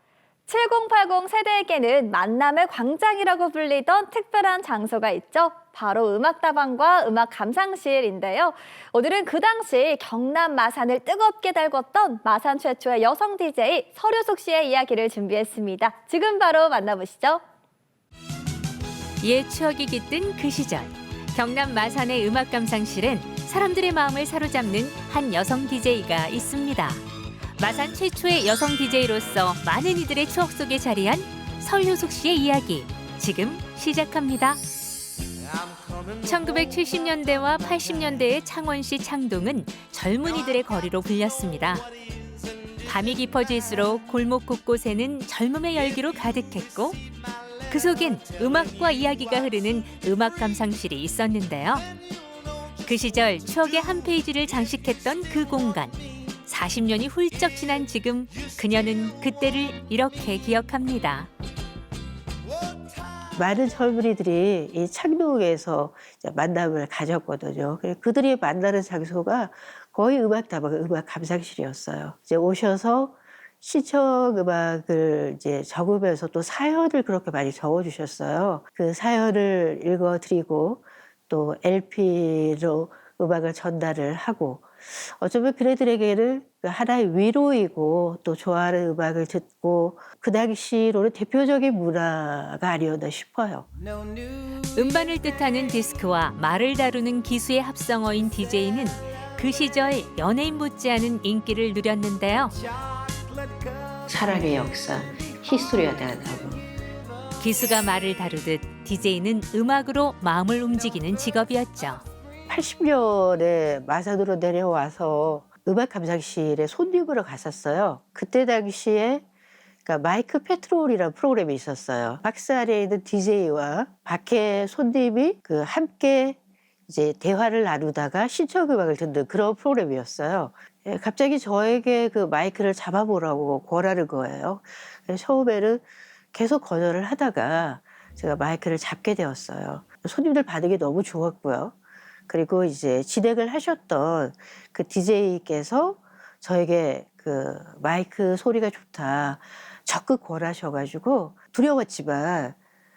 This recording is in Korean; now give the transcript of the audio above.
7080 세대에게는 만남의 광장이라고 불리던 특별한 장소가 있죠. 바로 음악다방과 음악 감상실인데요. 오늘은 그 당시 경남 마산을 뜨겁게 달궜던 마산 최초의 여성 DJ 서류숙 씨의 이야기를 준비했습니다. 지금 바로 만나보시죠. 옛 추억이 깃든 그 시절 경남 마산의 음악 감상실엔 사람들의 마음을 사로잡는 한 여성 DJ가 있습니다. 마산 최초의 여성 DJ로서 많은 이들의 추억 속에 자리한 설효숙 씨의 이야기 지금 시작합니다. 1970년대와 80년대의 창원시 창동은 젊은이들의 거리로 불렸습니다. 밤이 깊어질수록 골목 곳곳에는 젊음의 열기로 가득했고 그 속엔 음악과 이야기가 흐르는 음악 감상실이 있었는데요. 그 시절 추억의 한 페이지를 장식했던 그 공간. 40년이 훌쩍 지난 지금 그녀는 그때를 이렇게 기억합니다. 많은 젊은이들이 이 창동에서 만남을 가졌거든요. 그들이 만나는 장소가 거의 음악 다방, 음악 감상실이었어요. 이제 오셔서 시청 음악을 이제 적으면서 또 사연을 그렇게 많이 적어주셨어요. 그 사연을 읽어드리고 또 LP로 음악을 전달을 하고 어쩌면 그네들에게는 그 하나의 위로이고 또 좋아하는 음악을 듣고 그 당시로는 대표적인 문화가 아니었나 싶어요. 음반을 뜻하는 디스크와 말을 다루는 기수의 합성어인 DJ는 그 시절 연예인 못지않은 인기를 누렸는데요. 사랑의 역사, 히스토리가 되었다고. 기수가 말을 다루듯 DJ는 음악으로 마음을 움직이는 직업이었죠. 80년에 마산으로 내려와서 음악 감상실에 손님으로 갔었어요. 그때 당시에 그러니까 마이크 페트롤이라는 프로그램이 있었어요. 박스 안에 있는 DJ와 밖에 손님이 그 함께 이제 대화를 나누다가 신청 음악을 듣는 그런 프로그램이었어요. 예, 갑자기 저에게 그 마이크를 잡아보라고 권하는 거예요. 처음에는 계속 거절을 하다가 제가 마이크를 잡게 되었어요. 손님들 반응이 너무 좋았고요. 그리고 이제 진행을 하셨던 그 DJ께서 저에게 그 마이크 소리가 좋다 적극 권하셔가지고 두려웠지만